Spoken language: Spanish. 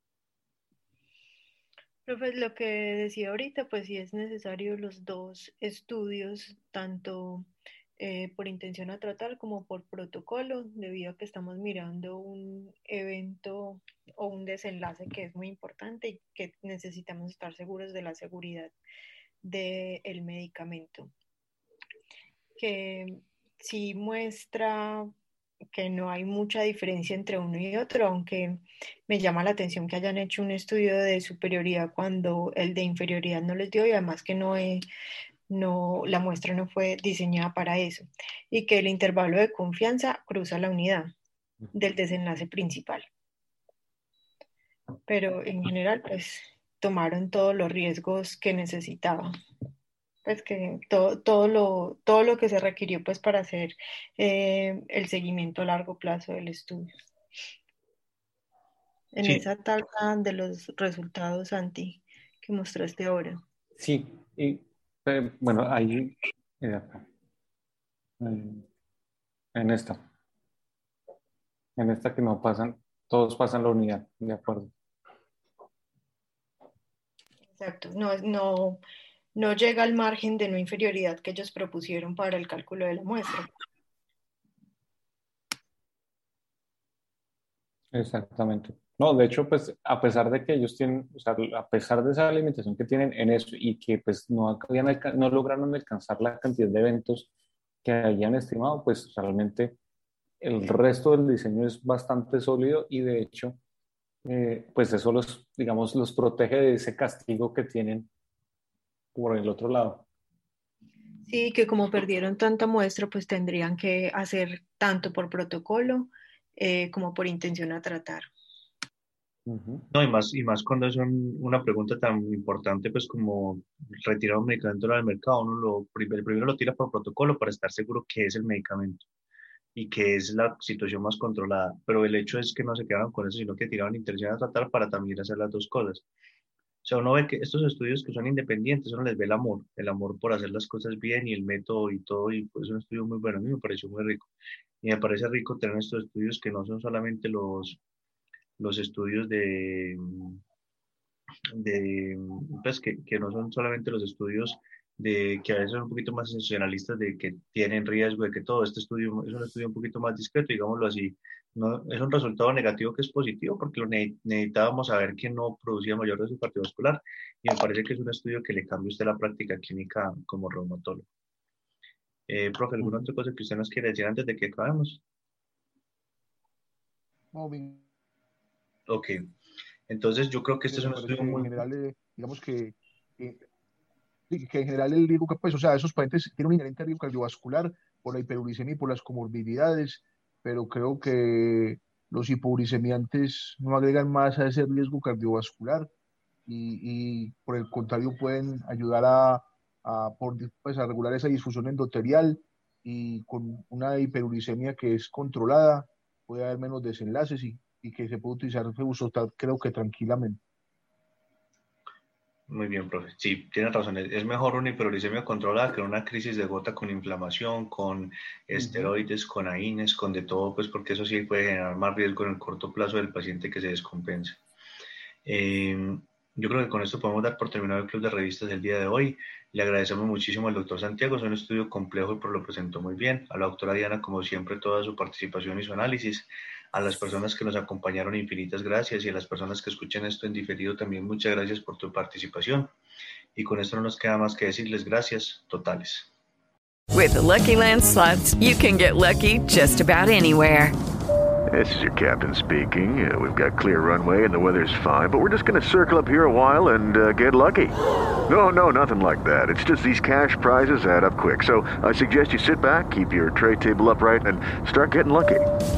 Profe, lo que decía ahorita, pues sí es necesario los dos estudios, tanto eh, por intención a tratar como por protocolo, debido a que estamos mirando un evento o un desenlace que es muy importante y que necesitamos estar seguros de la seguridad del medicamento. Que sí muestra que no hay mucha diferencia entre uno y otro, aunque me llama la atención que hayan hecho un estudio de superioridad cuando el de inferioridad no les dio y además que no, no, la muestra no fue diseñada para eso y que el intervalo de confianza cruza la unidad del desenlace principal. Pero en general, pues tomaron todos los riesgos que necesitaban. Pues que todo, todo, lo, todo lo que se requirió pues para hacer eh, el seguimiento a largo plazo del estudio. En esa tabla de los resultados anti que mostraste ahora. Sí, y eh, bueno, ahí, eh, en esta, en esta que no pasan, todos pasan la unidad, de acuerdo. Exacto, no, no, no llega al margen de no inferioridad que ellos propusieron para el cálculo de la muestra. Exactamente. No, de hecho, pues a pesar de que ellos tienen, o sea, a pesar de esa limitación que tienen en eso y que pues no, no lograron alcanzar la cantidad de eventos que habían estimado, pues realmente el resto del diseño es bastante sólido y de hecho, eh, pues eso los, digamos, los protege de ese castigo que tienen por el otro lado. Sí, que como perdieron tanta muestra, pues tendrían que hacer tanto por protocolo eh, como por intención a tratar. No, y más, y más cuando es una pregunta tan importante, pues como retirar un medicamento del mercado, uno lo, primero, primero lo tira por protocolo para estar seguro que es el medicamento y que es la situación más controlada. Pero el hecho es que no se quedaron con eso, sino que tiraron intención a tratar para también hacer las dos cosas. O sea, uno ve que estos estudios que son independientes, uno les ve el amor, el amor por hacer las cosas bien y el método y todo, y pues es un estudio muy bueno, a mí me pareció muy rico. Y me parece rico tener estos estudios que no son solamente los, los estudios de, de pues que, que no son solamente los estudios de que a veces son un poquito más sensacionalistas de que tienen riesgo de que todo este estudio es un estudio un poquito más discreto, digámoslo así. No, es un resultado negativo que es positivo porque lo necesitábamos saber que no producía mayor riesgo cardiovascular y me parece que es un estudio que le cambia a usted la práctica clínica como reumatólogo. Eh, profe, ¿alguna otra cosa que usted nos quiere decir antes de que acabemos? Ok, entonces yo creo que este es un estudio muy... general, eh, digamos que que en general el riesgo pues, o sea, esos pacientes tienen un inherente riesgo cardiovascular por la hiperuricemia y por las comorbilidades, pero creo que los hipouricemiantes no agregan más a ese riesgo cardiovascular y, por el contrario pueden ayudar a, a, pues, a regular esa disfunción endotelial y con una hiperuricemia que es controlada puede haber menos desenlaces y, y que se puede utilizar creo que tranquilamente. Muy bien, profe. Sí, tiene razón. Es mejor una hiperuricemia controlada que una crisis de gota con inflamación, con esteroides, con AINES, con de todo, pues porque eso sí puede generar más riesgo en el corto plazo del paciente que se descompense. Em, yo creo que con esto podemos dar por terminado el club de revistas del día de hoy. Le agradecemos muchísimo al doctor Santiago, es un estudio complejo y por lo presentó muy bien. A la doctora Diana, como siempre, toda su participación y su análisis a las personas que nos acompañaron infinitas gracias y a las personas que escuchen esto en diferido también muchas gracias por tu participación. Y con esto no nos queda más que decirles gracias totales. With the Lucky Land slots, you can get lucky just about anywhere. This is your captain speaking. Uh, we've got clear runway and the weather's fine, but we're just going to circle up here a while and uh, get lucky. No, no, nothing like that. It's just these cash prizes add up quick. So I suggest you sit back, keep your tray table upright, and start getting lucky.